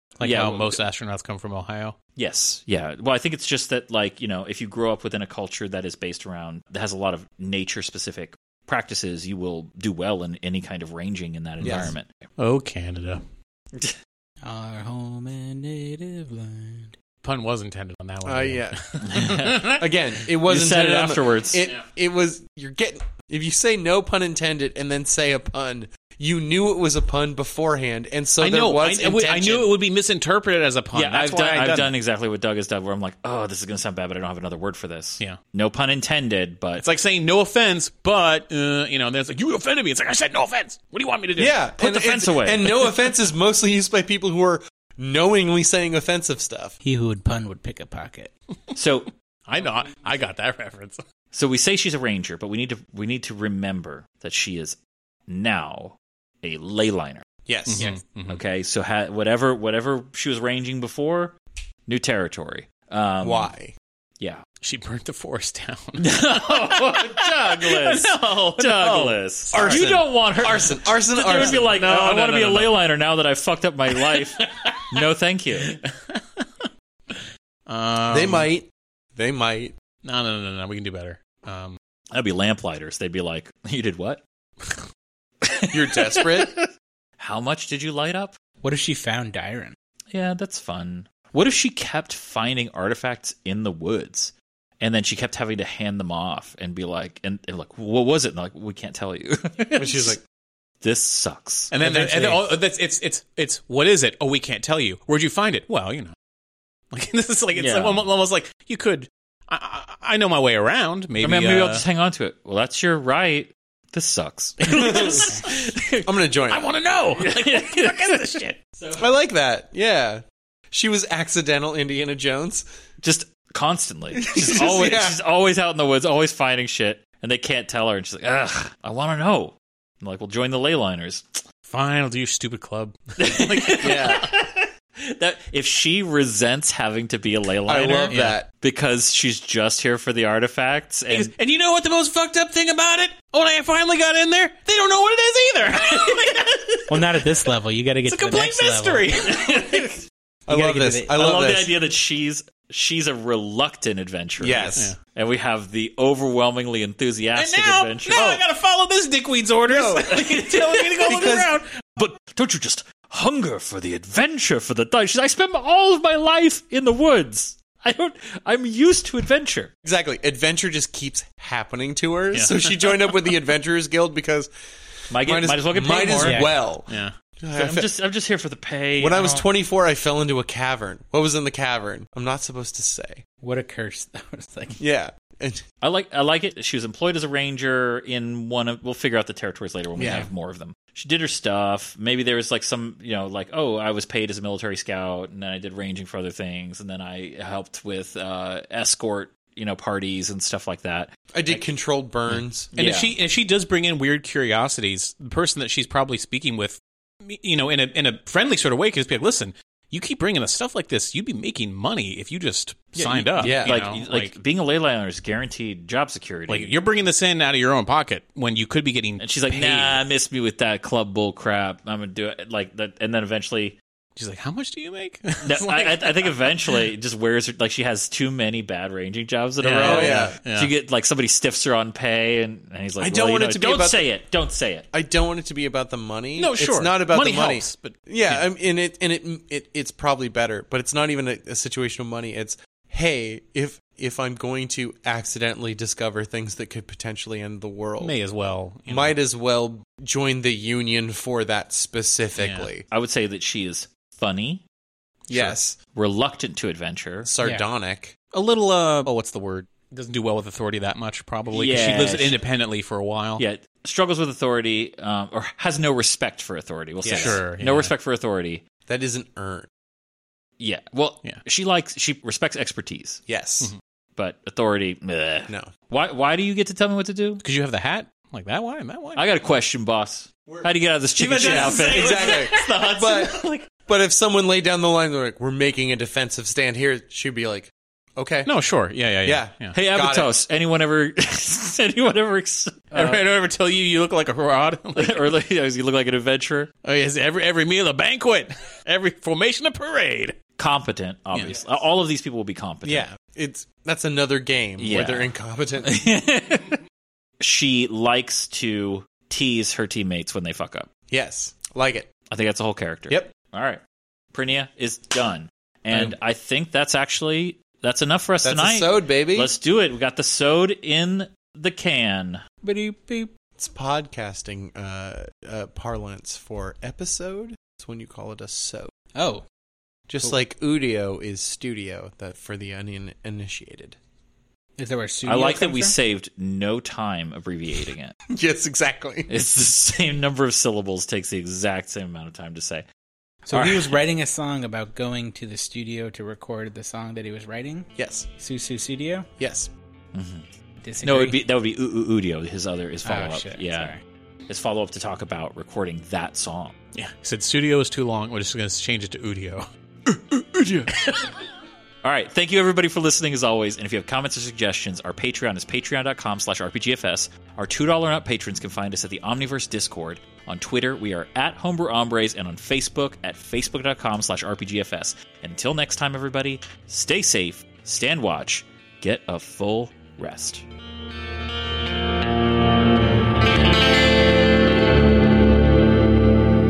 Like Yeah, how well- most astronauts come from Ohio. Yes. Yeah. Well, I think it's just that, like, you know, if you grow up within a culture that is based around, that has a lot of nature specific practices, you will do well in any kind of ranging in that Yes. environment. Oh, Canada. our home and native land. Pun was intended on that one. Oh I yeah. think. Again, it wasn't said it intended on the- afterwards. it it was. You're getting. If you say no pun intended and then say a pun, You knew it was a pun beforehand, and so I there know. I, was I would- I intention. knew it would be misinterpreted as a pun. Yeah, That's I've why done, I I've done, exactly what Doug has done, where I'm like, oh, this is going to sound bad, but I don't have another word for this. Yeah. No pun intended, but It's like saying no offense, but uh, you know, then it's like you offended me. It's like I said no offense. What do you want me to do? Yeah, Put the and- fence and- away. And no offense is mostly used by people who are knowingly saying offensive stuff. He who would pun would pick a pocket. so I know. I got that reference. so we say she's a ranger, but we need to we need to remember that she is now a layliner. Yes. Mm-hmm. Hmm. Okay, so ha- whatever whatever she was ranging before, new territory. Um, Why? Yeah, Oh, She burnt the forest down. Douglas. no, Douglas, no. you Arson. don't want her Arson, arson, They would be arson. like, No, oh, I no, want to no, be no, a no. layliner now that I've fucked up my life. no, thank you. No. Um, they might. They might. No, no, no, no, no. We can do better. Um, That'd be lamplighters. They'd be like, you did what? You're desperate. How much did you light up? What if she found Dyron? Yeah, that's fun. What if she kept finding artifacts in the woods? And then she kept having to hand them off and be like, and, and like, what was it? And like, we can't tell you. and she's like, this sucks. and then, and then Eventually. oh, that's, it's it's it's what is it? Oh, we can't tell you. Where'd you find it? Well, you know, like this is like it's Yeah. like, almo- almost like you could. I, I I know my way around. Maybe I mean, maybe uh, I'll just hang on to it. Well, that's your right. This sucks. I'm going to join. I I, want to know. Like, what the fuck is this shit? I like that. Yeah. She was accidental Indiana Jones. just constantly. She's always, Yeah. she's always out in the woods, always finding shit, and they can't tell her. And she's like, ugh, I want to know. I'm like, well, join the Leyliners. Fine, I'll do your stupid club. Yeah. That if she resents having to be a Leyliner, I love that. because she's just here for the artifacts, Because- and And you know what the most fucked up thing about it? When I finally got in there, they don't know what it is either. Well, not at this level. You got to get it's a to the complete next level. mystery. I gotta love get to this. the- I love, the this. idea that she's she's a reluctant adventurer. Yes. and we have the overwhelmingly and enthusiastic now, now adventure. I gotta follow this dickweed's orders. telling me to go look Because- around. But don't you just hunger for the adventure, for the dice? I spend all of my life in the woods. I don't. I'm used to adventure. Exactly. Adventure just keeps happening to her. So she joined up with the Adventurers Guild because Might, get, might as, might as well get paid might as more. Yeah. well. Yeah. I I'm fe- just. I'm just here for the pay. when I don't was know. 24, I fell into a cavern. What was in the cavern? I'm not supposed to say. What a curse! though. It's like Yeah. And I like. I like it. She was employed as a ranger in one of. We'll figure out the territories later when we Yeah. have more of them. She did her stuff. Maybe there was like some, you know, like oh, I was paid as a military scout, and then I did ranging for other things, and then I helped with uh, escort, you know, parties and stuff like that. I did controlled burns. And if Yeah. she if she does bring in weird curiosities, the person that she's probably speaking with, you know, in a in a friendly sort of way, can just be like, "Listen, you keep bringing us stuff like this, you'd be making money if you just signed up." yeah. you like, know? like being a ley liner is guaranteed job security. Like you're bringing this in out of your own pocket when you could be getting. and she's like, paid. nah, miss me with that club bull crap. I'm gonna do it like that. And then eventually, She's like, how much do you make? that, I, I- I think eventually it just wears her. Like she has too many bad ranging jobs in a Yeah, row. yeah, yeah. She get like somebody stiffs her on pay, and, and he's like, I well, don't you want know, it to be don't about say it. Don't say it. I don't want it to be about the money. no, It's sure, not about money the money. helps, but Yeah, I'm- and it and it, it it's probably better, but it's not even a, a situation of money. It's hey, if if I'm going to accidentally discover things that could potentially end the world, may as well. you know. might as well join the union for that specifically. I would say that she is funny, Yes, reluctant to adventure. sardonic. a little. Uh, oh, what's the word? Doesn't do well with authority that much, probably. 'cause she Yeah, lives it she- independently for a while. Yeah, struggles with authority, um, or has no respect for authority. We'll say Yes. that. Sure, no yeah. respect for authority. That isn't earned. Yeah. Well, Yeah. she likes she respects expertise, Yes. Mm-hmm. but authority. meh. No. Why why do you get to tell me what to do? because you have the hat like that. Why? That why? I got a question, boss. How do you get out of this chicken shit outfit? Exactly. But but if someone laid down the line, they're like, "We're making a defensive stand here," she'd be like, "Okay, No, sure. Yeah, yeah, yeah. Yeah. Hey, Got it. Abatos, anyone ever anyone ever ex- Ever- uh, I don't ever tell you you look like a fraud. Like, or like, you know, you look like an adventurer? oh, yes, every every meal a banquet, every formation a parade. Competent, obviously. Uh, All of these people will be competent. yeah." It's that's another game Yeah. where they're incompetent. She likes to tease her teammates when they fuck up. yes, like it. I think that's the whole character. Yep. All right. Prinia is done. And I think that's actually that's enough for us That's tonight. a sode, baby. Let's do it. We got the sode in the can. It's podcasting uh, uh, parlance for episode. It's when you call it a so. Oh, Just Cool. like Udio is studio that for the uninitiated. is that where studio I like that comes we from? saved no time abbreviating it. yes, exactly. It's the same number of syllables, takes the exact same amount of time to say. So All he right. was writing a song about going to the studio to record the song that he was writing. Yes, Susu Studio. yes. Disagree. No, it'd be that would be U- U- Udio, his other his Oh, follow up. shit, yeah, sorry. his follow up to talk about recording that song. Yeah. He said studio is too long. We're just going to change it to Udio. All right, thank you everybody for listening as always. And if you have comments or suggestions, our Patreon is patreon.com slash RPGFS. Our $2 and up patrons can find us at the Omniverse Discord. On Twitter, we are at Homebrew Hombres and on Facebook at facebook.com slash RPGFS. And until next time, everybody, stay safe, stand watch, get a full rest.